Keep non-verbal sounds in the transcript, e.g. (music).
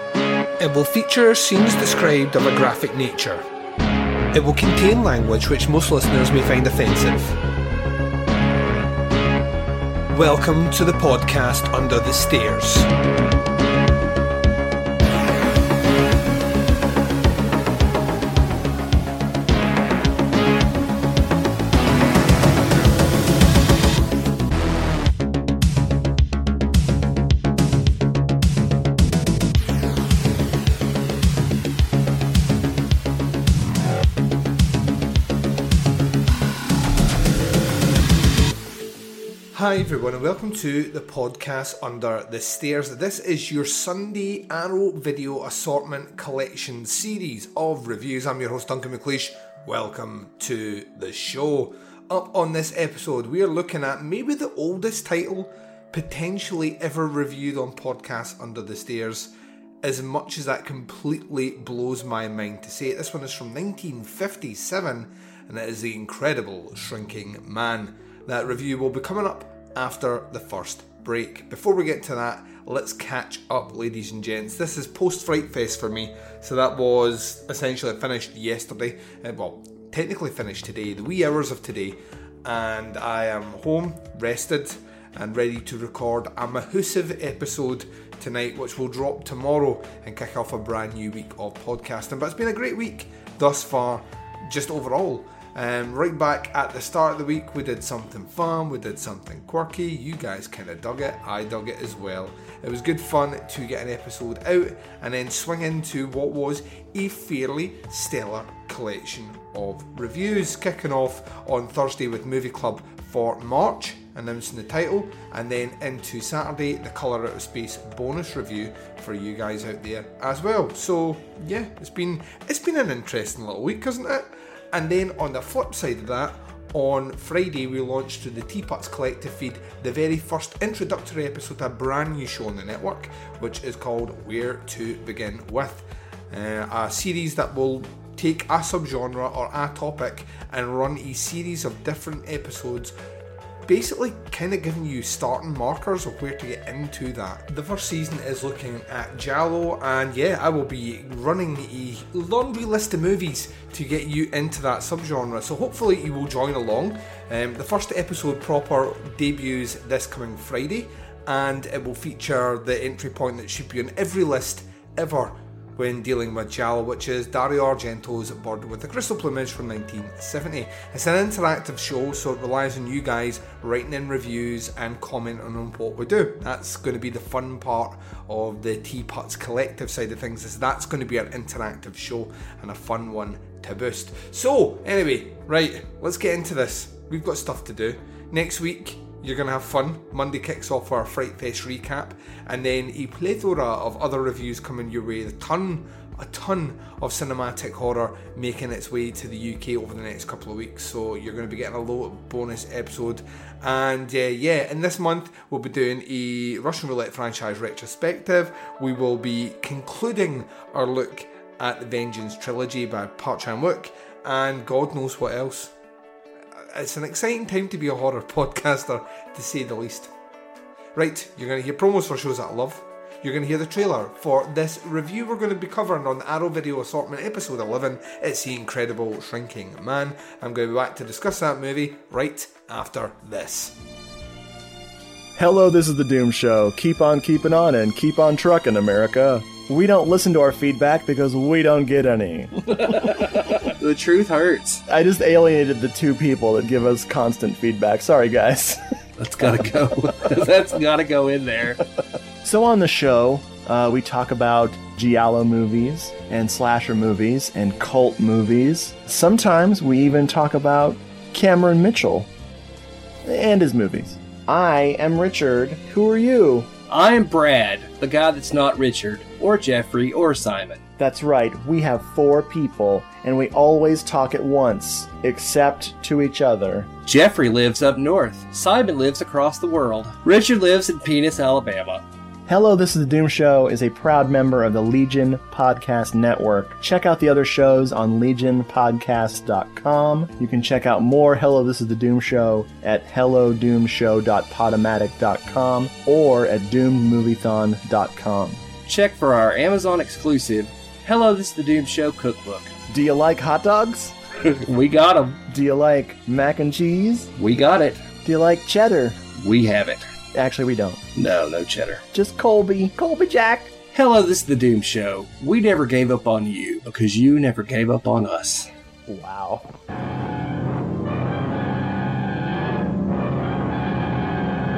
It will feature scenes described of a graphic nature. It will contain language which most listeners may find offensive. Welcome to the podcast Under the Stairs. Hi everyone and welcome to the podcast Under the Stairs. This is your Sunday Arrow Video Assortment Collection series of reviews. I'm your host Duncan McLeish. Welcome to the show. Up on this episode, we are looking at maybe the oldest title potentially ever reviewed on podcast Under the Stairs. As much as that completely blows my mind to say it, this one is from 1957 and it is The Incredible Shrinking Man. That review will be coming up after the first break. Before we get to that, let's catch up, ladies and gents. This is post Fright Fest for me, so that was essentially finished yesterday. Uh, well, technically finished today, the wee hours of today, and I am home, rested, and ready to record a Mahusive episode tonight, which will drop tomorrow and kick off a brand new week of podcasting. But it's been a great week thus far, just overall. Um, right back at the start of the week, we did something fun, we did something quirky. You guys kind of dug it, I dug it as well. It was good fun to get an episode out and then swing into what was a fairly stellar collection of reviews. Kicking off on Thursday with Movie Club for March, announcing the title, and then into Saturday, the Colour Out of Space bonus review for you guys out there as well. So yeah, it's been it's been an interesting little week, hasn't it? And then on the flip side of that, on Friday we launched to the Teapots Collective feed the very first introductory episode of a brand new show on the network, which is called Where to Begin With. Uh, a series that will take a subgenre or a topic and run a series of different episodes basically kind of giving you starting markers of where to get into that. The first season is looking at Giallo, and yeah, I will be running a laundry list of movies to get you into that subgenre. So hopefully you will join along. Um, the first episode proper debuts this coming Friday, and it will feature the entry point that should be on every list ever when dealing with Giallo, which is Dario Argento's Bird with the Crystal Plumage from 1970. It's an interactive show, so it relies on you guys writing in reviews and commenting on what we do. That's going to be the fun part of the Teapots collective side of things. Is that's going to be an interactive show and a fun one to boost. So anyway, right, let's get into this. We've got stuff to do. Next week, you're going to have fun. Monday kicks off our Fright Fest recap, and then a plethora of other reviews coming your way. A ton, a ton of cinematic horror making its way to the UK over the next couple of weeks. So you're going to be getting a little bonus episode. And uh, yeah, in this month we'll be doing a Russian Roulette franchise retrospective. We will be concluding our look at the Vengeance trilogy by Park Chan Wook, and God knows what else it's an exciting time to be a horror podcaster, to say the least. Right, you're going to hear promos for shows that I love. You're going to hear the trailer for this review we're going to be covering on the Arrow Video Assortment episode 11. It's The Incredible Shrinking Man. I'm going to be back to discuss that movie right after this. Hello, this is The Doom Show. Keep on keeping on and keep on trucking, America. We don't listen to our feedback because we don't get any. (laughs) the truth hurts. I just alienated the two people that give us constant feedback. Sorry, guys. (laughs) That's gotta go. (laughs) That's gotta go in there. So on the show, uh, we talk about giallo movies and slasher movies and cult movies. Sometimes we even talk about Cameron Mitchell and his movies. I am Richard. Who are you? I'm Brad, the guy that's not Richard, or Jeffrey, or Simon. That's right, we have four people, and we always talk at once, except to each other. Jeffrey lives up north. Simon lives across the world. Richard lives in Penis, Alabama. Hello, This is the Doom Show is a proud member of the Legion Podcast Network. Check out the other shows on legionpodcast.com. You can check out more Hello, This is the Doom Show at hellodoomshow.podomatic.com or at doomedmoviethon.com. Check for our Amazon exclusive Hello, This is the Doom Show cookbook. Do you like hot dogs? (laughs) we got them. Do you like mac and cheese? We got it. Do you like cheddar? We have it. Actually, we don't. No, no cheddar. Just Colby. Colby Jack. Hello, this is the Doom Show. We never gave up on you because you never gave up on us. Wow.